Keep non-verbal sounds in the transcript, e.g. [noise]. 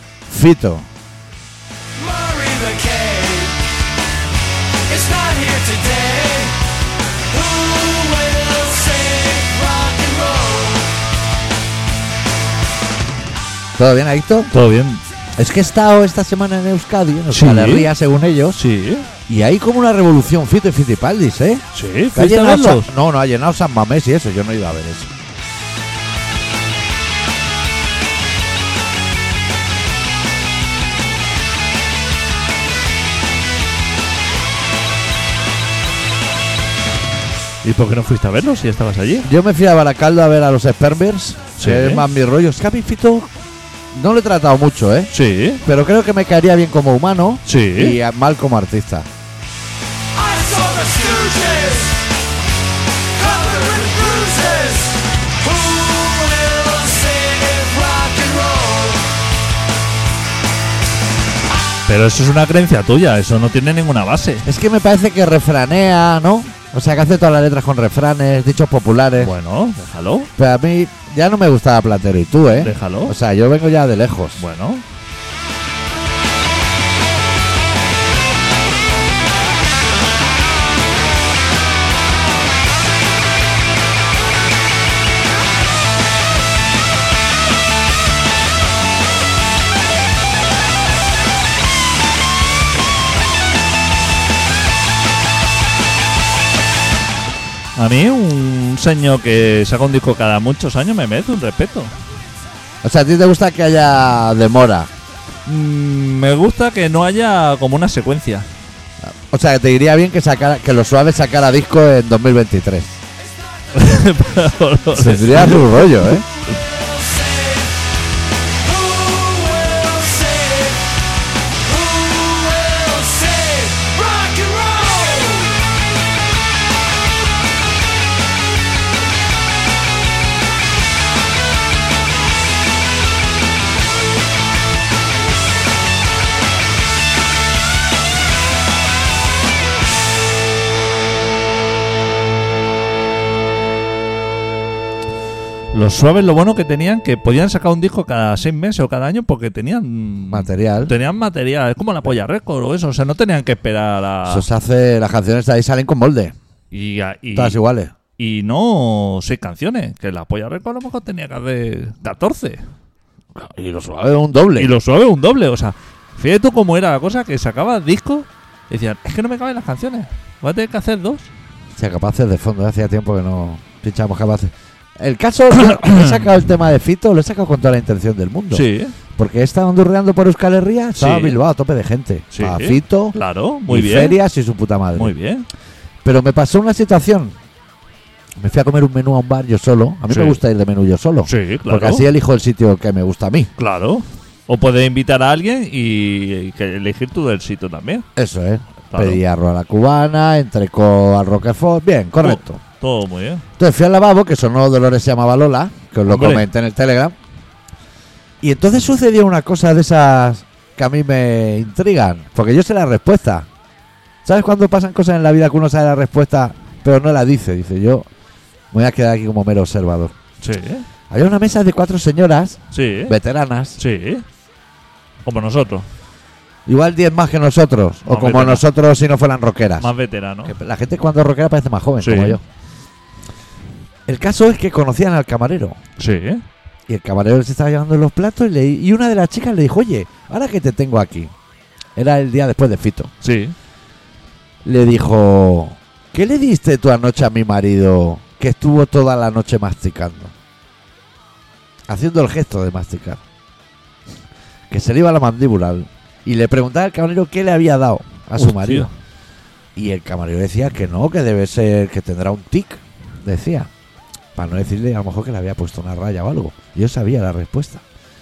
Fito. Murray the Cave is not here today. Who will save rock and roll? ¿Todo bien, Adicto? Todo bien. Es que he estado esta semana en Euskadi, en Sí. Euskal según ellos, Sí. y hay como una revolución Fito y Fitipaldis, ¿eh? Sí. Que ha ¿Fuiste a llenado verlos? Sa- no, no, ha llenado San Mamés y eso, yo no he ido a ver eso. ¿Y por qué no fuiste a verlos si estabas allí? Yo me fui a Baracaldo a ver a los Spermers, Sí. que es más mi rollo. Es que a mí Fito no lo he tratado mucho, ¿eh? Sí. Pero creo que me caería bien como humano y Sí. a- mal como artista. I saw the Stooges covered with bruises. Who will save rock and roll? Pero eso es una creencia tuya, eso no tiene ninguna base. Es que me parece que refranea, ¿no? O sea, que hace todas las letras con refranes, dichos populares. Bueno, déjalo. Pero a mí ya no me gustaba Platero y tú, ¿eh? Déjalo. O sea, yo vengo ya de lejos. Bueno. A mí un señor que saca un disco cada muchos años me merece un respeto. O sea, ¿a ti te gusta que haya demora? Mm, me gusta que no haya como [laughs] una secuencia. O sea, que te diría bien que sacara, que Los Suaves sacara disco en [laughs] 2023. Tendría su rollo, ¿eh? Who will save? Who will save rock and roll? Los suaves lo bueno que tenían que podían sacar un disco cada seis meses o cada año porque tenían Material. Tenían material, es como la polla récord o eso, o sea, no tenían que esperar a... Eso se hace, las canciones ahí salen con molde. Y, a- y, Todas iguales. y no seis canciones, que la polla récord a lo mejor tenía que hacer 14. Y Los Suaves un doble. Y los suaves un doble, o sea, fíjate tú cómo era la cosa, que sacaba disco y decían, es que no me caben las canciones, voy a tener que hacer dos. O sea, capaces de fondo, ¿eh? hacía tiempo que no pinchamos capaces. El caso, yo he sacado el tema de Fito, lo he sacado con toda la intención del mundo. Sí, Porque he estado andurreando por Euskal Herria, estaba Sí. Bilbao a tope de gente. Sí. Pa' Fito, claro, muy y bien. ferias y su puta madre. Muy bien. Pero me pasó una situación. Me fui a comer un menú a un bar yo solo. A mí Sí. me gusta ir de menú yo solo. Sí, claro. Porque así elijo el sitio que me gusta a mí. Claro. O puedes invitar a alguien y, y que elegir tú del sitio también. Eso es. ¿eh? Claro. Pedí arroz a la cubana, entrecó al roquefort. Bien, correcto. Todo muy bien. Entonces fui al lavabo, que sonó Dolores se llamaba Lola, que os lo Hombre. comenté en el Telegram. Y entonces sucedió una cosa de esas que a mí me intrigan, porque yo sé la respuesta. ¿Sabes cuando pasan cosas en la vida que uno sabe la respuesta, pero no la dice? Dice, yo me voy a quedar aquí como mero observador. Sí. Había una mesa de cuatro señoras Sí. veteranas, Sí. Como nosotros. igual diez más que nosotros, o Más como veteranas. nosotros si no fueran rockeras. Más veteranos. Que la gente cuando es rockera parece más joven, Sí. como yo. El caso es que conocían al camarero. Sí. Y el camarero se estaba llevando los platos y, le- y una de las chicas le dijo, oye, ahora que te tengo aquí. Era el día después de Fito. Sí. Le dijo, ¿qué le diste tú anoche a mi marido que estuvo toda la noche masticando? Haciendo el gesto de masticar. Que se le iba la mandíbula. Y le preguntaba al camarero qué le había dado a su Hostia. marido. Y el camarero decía que no, que debe ser que tendrá un tic, decía. Para no decirle a lo mejor que le había puesto una raya o algo. Yo sabía la respuesta.